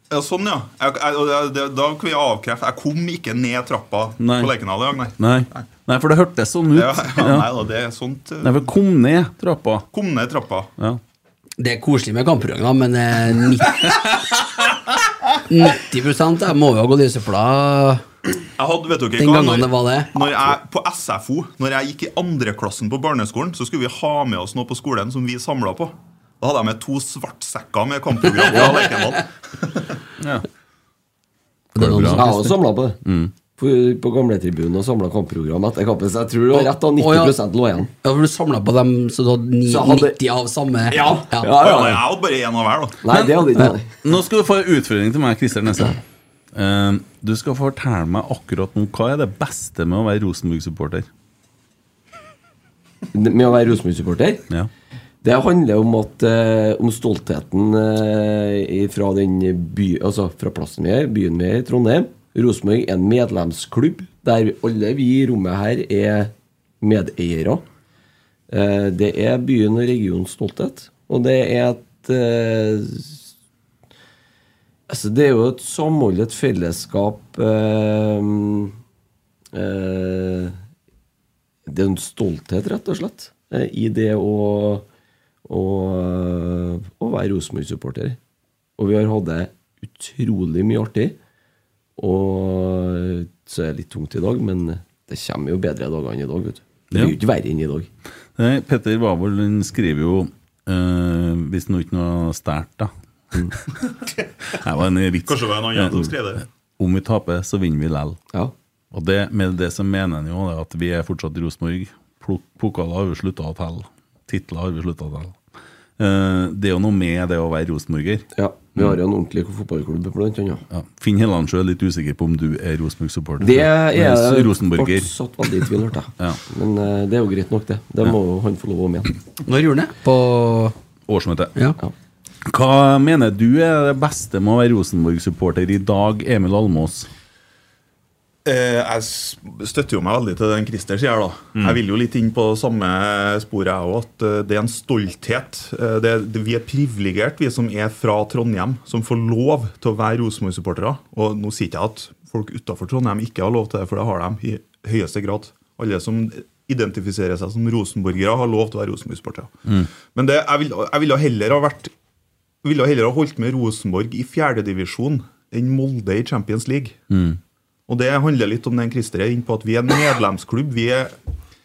Ja, sånn, ja. Jeg, jeg, og det- det- da kan vi avkrefte Jeg kom ikke ned trappa Nei. på Lerkendal i dag, nei. Nei, Nei for det hørtes sånn ut. Ja, ja, Ja. nei da, det er sånt eh, Nei, for 'kom ned trappa'. Kom ned trappa. Ja. Det er koselig med kampprogram, men eh, 90, 90 jeg må jo ha gått i søpla. Jeg Jeg hadde, vet dere Den hva, gangen det var det. når jeg, på SFO, når jeg gikk i andreklassen på barneskolen, så skulle vi ha med oss noe på skolen som vi samla på. Da hadde jeg med to svartsekker med kampprogram. fra Lerkendal. Det er bra. Jeg har samla på det. Mm. På, på gamletribunen og samla kampprogram etter kampen. Så jeg tror det var rett da 90 lå igjen. Ja, for du samla på dem, så du hadde, ni, Så hadde- 90 av samme? Jeg hadde bare én av hver, da. Men, eh, Nå skal du få en utfordring til meg, Christer Nesse. Eh, du skal fortelle meg akkurat nå hva er det beste med å være Rosenborg-supporter. Med å være Rosenborg-supporter? Det handler om, at, eh, om stoltheten eh, fra, den by, altså fra plassen vi er, byen vi er i, Trondheim. Rosenborg er en medlemsklubb der alle vi i rommet her er medeiere. Eh, det er byen og regionens stolthet. Og det er et eh, Altså, det er jo et samhold, et fellesskap eh, eh, Det er en stolthet, rett og slett, eh, i det å, å, eh, å være Rosenborg-supporter. Og vi har hatt det utrolig mye artig. Og eh, så er det litt tungt i dag, men det kommer jo bedre dager enn i dag. vet du. Det blir jo ikke verre enn i dag. Nei, Petter Wavold han skriver jo eh, Hvis nå ikke noe stært, da. Mm. det var en vits. Eh, Kanskje det var en annen som skrev det. Om vi taper, så vinner vi lell. Og det, med det så mener han jo det at vi er fortsatt Rosenborg. Plok- Pokaler har vi slutta å telle. Titler har vi slutta å telle. Eh, det er jo noe med det å være rosenborger. Mm. Ja, Vi har jo en ordentlig fotballklubb, blant annet. Ja. Finn Hellandsjø er litt usikker på om du er Rosenborg-supporter. Det er Men jeg Rosenborger. ble satt veldig i tvil, hørte jeg. Men eh, det er jo greit nok, det. Det må jo han få lov å mene. Når gjorde han det? På årsmøtet. Hva mener du er det beste med å være Rosenborg-supporter i dag, Emil Almås? Eh, jeg s- støtter jo meg veldig til den Christer sier. da Jeg vil jo litt inn på samme sporet, jeg òg. At eh, det er en stolthet. Eh, Det, det, vi er privilegert, vi som er fra Trondheim, som får lov til å være Rosenborg-supportere. Og nå sier ikke jeg at folk utafor Trondheim ikke har lov til det, for det har de i høyeste grad. Alle som identifiserer seg som rosenborgere, har lov til å være Rosenborg-supportere. Mm. Men det, jeg ville jeg ville heller ha vært ville heller ha holdt med Rosenborg i fjerdedivisjon enn Molde i Champions League. Og det handler litt om den Christer er inne på, at vi er en medlemsklubb. Vi er